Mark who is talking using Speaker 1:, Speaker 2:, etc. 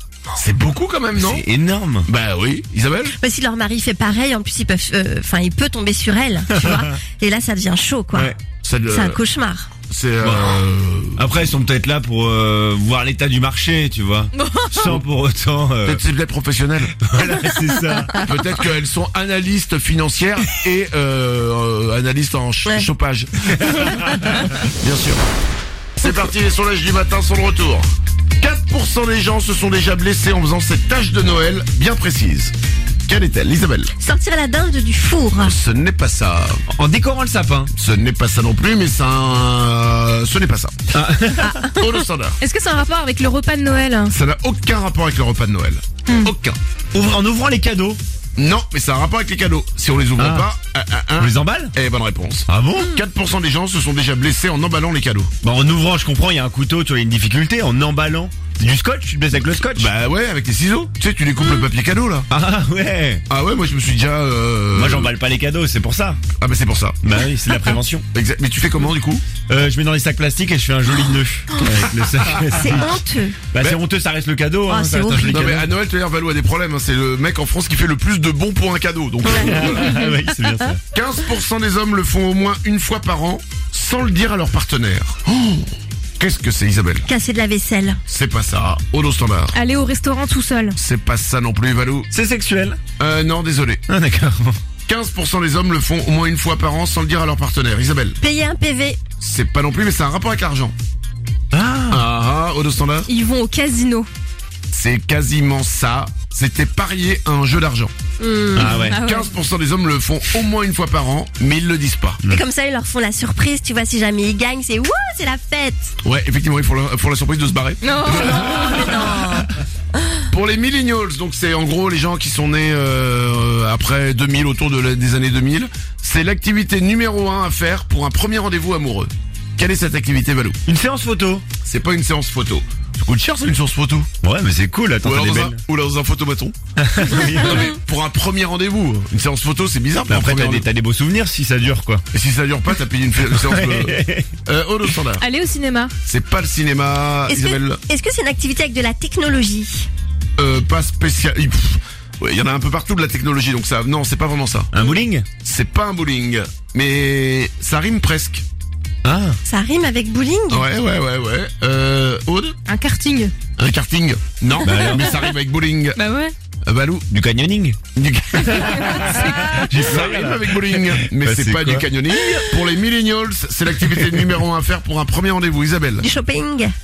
Speaker 1: C'est beaucoup quand même, non
Speaker 2: C'est énorme.
Speaker 1: Bah oui, Isabelle
Speaker 3: Bah, si leur mari fait pareil, en plus, ils peuvent, euh, enfin, il peut tomber sur elle, tu vois. Et là, ça devient chaud, quoi.
Speaker 2: Ouais.
Speaker 1: C'est
Speaker 3: C'est un cauchemar.
Speaker 1: c'est,
Speaker 2: Bah,
Speaker 1: euh,
Speaker 2: Après, ils sont peut-être là pour euh, voir l'état du marché, tu vois. Sans pour autant. euh,
Speaker 1: peut-être c'est des professionnels.
Speaker 2: voilà, c'est ça.
Speaker 1: Peut-être qu'elles sont analystes financières et euh, euh, analystes en ch-
Speaker 3: Ouais.
Speaker 1: chopage. Bien sûr. C'est parti, les sondages du matin sont de retour. 4% des gens se sont déjà blessés en faisant cette tâche de Noël bien précise. Quelle est-elle, Isabelle
Speaker 3: Sortir la dinde du four.
Speaker 1: Ce n'est pas ça.
Speaker 2: En décorant le sapin.
Speaker 1: Ce n'est pas ça non plus, mais ça... euh, ce n'est pas ça.
Speaker 2: Ah.
Speaker 1: Au le standard.
Speaker 4: Est-ce que c'est un rapport avec le repas de Noël Hmm.
Speaker 1: Ça n'a aucun rapport avec le repas de Noël. Aucun.
Speaker 2: Ouvre- en ouvrant les cadeaux.
Speaker 1: Non, mais ça a un rapport avec les cadeaux. Si on les ouvre
Speaker 2: Ah.
Speaker 1: pas, un, un,
Speaker 2: On
Speaker 1: un.
Speaker 2: les emballe
Speaker 1: Eh, bonne réponse.
Speaker 2: Ah bon
Speaker 1: 4% des gens se sont déjà blessés en emballant les cadeaux.
Speaker 2: Bah en ouvrant, je comprends, il y a un couteau, tu as une difficulté en emballant. C'est du scotch, tu te blesses avec le scotch
Speaker 1: Bah ouais, avec les ciseaux. Tu sais, tu découpes le papier cadeau là.
Speaker 2: Ah ouais
Speaker 1: Ah ouais, moi je me suis déjà. Euh...
Speaker 2: Moi j'emballe pas les cadeaux, c'est pour ça.
Speaker 1: Ah bah c'est pour ça.
Speaker 2: Bah oui, c'est de la prévention.
Speaker 1: Exact. Mais tu fais comment du coup
Speaker 2: Euh, je mets dans les sacs plastiques et je fais un joli nœud avec le sac.
Speaker 3: C'est honteux.
Speaker 2: Bah c'est honteux, ça reste le cadeau.
Speaker 3: Ah,
Speaker 2: hein,
Speaker 3: c'est
Speaker 2: ça reste un joli
Speaker 1: Non mais
Speaker 2: cadeau.
Speaker 1: à Noël, tu l'air Valou a des problèmes. hein. C'est le mec en France qui fait le plus de bons pour un cadeau. Donc
Speaker 2: Ah ouais, c'est bien ça.
Speaker 1: 15% des hommes le font au moins une fois par an sans le dire à leur partenaire. Oh Qu'est-ce que c'est Isabelle
Speaker 3: Casser de la vaisselle.
Speaker 1: C'est pas ça. Au dos standard.
Speaker 4: Aller au restaurant tout seul.
Speaker 1: C'est pas ça non plus, Valou.
Speaker 2: C'est sexuel
Speaker 1: Euh, non, désolé.
Speaker 2: Ah d'accord.
Speaker 1: 15% des hommes le font au moins une fois par an sans le dire à leur partenaire. Isabelle,
Speaker 3: Payer un PV.
Speaker 1: c'est pas non plus, mais c'est un rapport avec l'argent.
Speaker 2: Ah
Speaker 1: Ah ah, au dos standard.
Speaker 4: Ils vont au casino.
Speaker 1: C'est quasiment ça. C'était parier à un jeu d'argent.
Speaker 2: Ah ouais.
Speaker 4: Ah ouais.
Speaker 1: 15% des hommes le font au moins une fois par an, mais ils le disent pas.
Speaker 3: Et comme ça, ils leur font la surprise, tu vois, si jamais ils gagnent, c'est wouh, c'est la fête.
Speaker 1: Ouais, effectivement, ils font la, font la surprise de se barrer.
Speaker 4: Non,
Speaker 1: Pour les millennials, donc c'est en gros les gens qui sont nés euh, après 2000, autour de la- des années 2000, c'est l'activité numéro 1 à faire pour un premier rendez-vous amoureux. Quelle est cette activité, Valou
Speaker 2: Une séance photo
Speaker 1: C'est pas une séance photo. Ça coûte cher, c'est une séance photo.
Speaker 2: Ouais mais c'est cool, attends,
Speaker 1: Ou alors,
Speaker 2: t'as des
Speaker 1: dans un,
Speaker 2: belles.
Speaker 1: ou alors dans un photomaton. Non, mais pour un premier rendez-vous, une séance photo, c'est bizarre. Pour
Speaker 2: Mais
Speaker 1: un
Speaker 2: Après
Speaker 1: premier
Speaker 2: t'as des,
Speaker 1: rendez-vous.
Speaker 2: t'as des beaux souvenirs si ça dure quoi.
Speaker 1: Et si ça dure pas, t'as payé une, f- une séance. euh, euh, Holo standard.
Speaker 4: aller au cinéma.
Speaker 1: C'est pas le cinéma,
Speaker 3: Est-ce
Speaker 1: Ah, Isabelle.
Speaker 3: que est-ce que c'est une activité avec de la technologie
Speaker 1: Euh, pas spécial. Il pff, ouais, il y en a un peu partout de la technologie, donc ça. Non, c'est pas vraiment ça.
Speaker 2: Un bowling
Speaker 1: C'est pas un bowling, mais ça rime presque.
Speaker 2: Ah
Speaker 3: Ça rime avec bowling
Speaker 1: Ouais, ouais, ouais, ouais. Euh, Aude,
Speaker 4: Un karting.
Speaker 2: Bah,
Speaker 1: un karting. Non, mais ça rime avec bowling.
Speaker 4: Bah ouais.
Speaker 1: Ah bah, Lou,
Speaker 2: Du canyoning
Speaker 1: du- Ça rime avec bowling, mais
Speaker 2: Bah,
Speaker 1: c'est
Speaker 2: c'est
Speaker 1: pas
Speaker 2: quoi
Speaker 1: du canyoning. Pour les millennials, c'est l'activité numéro un à faire pour un premier rendez-vous. Isabelle,
Speaker 3: Du shopping.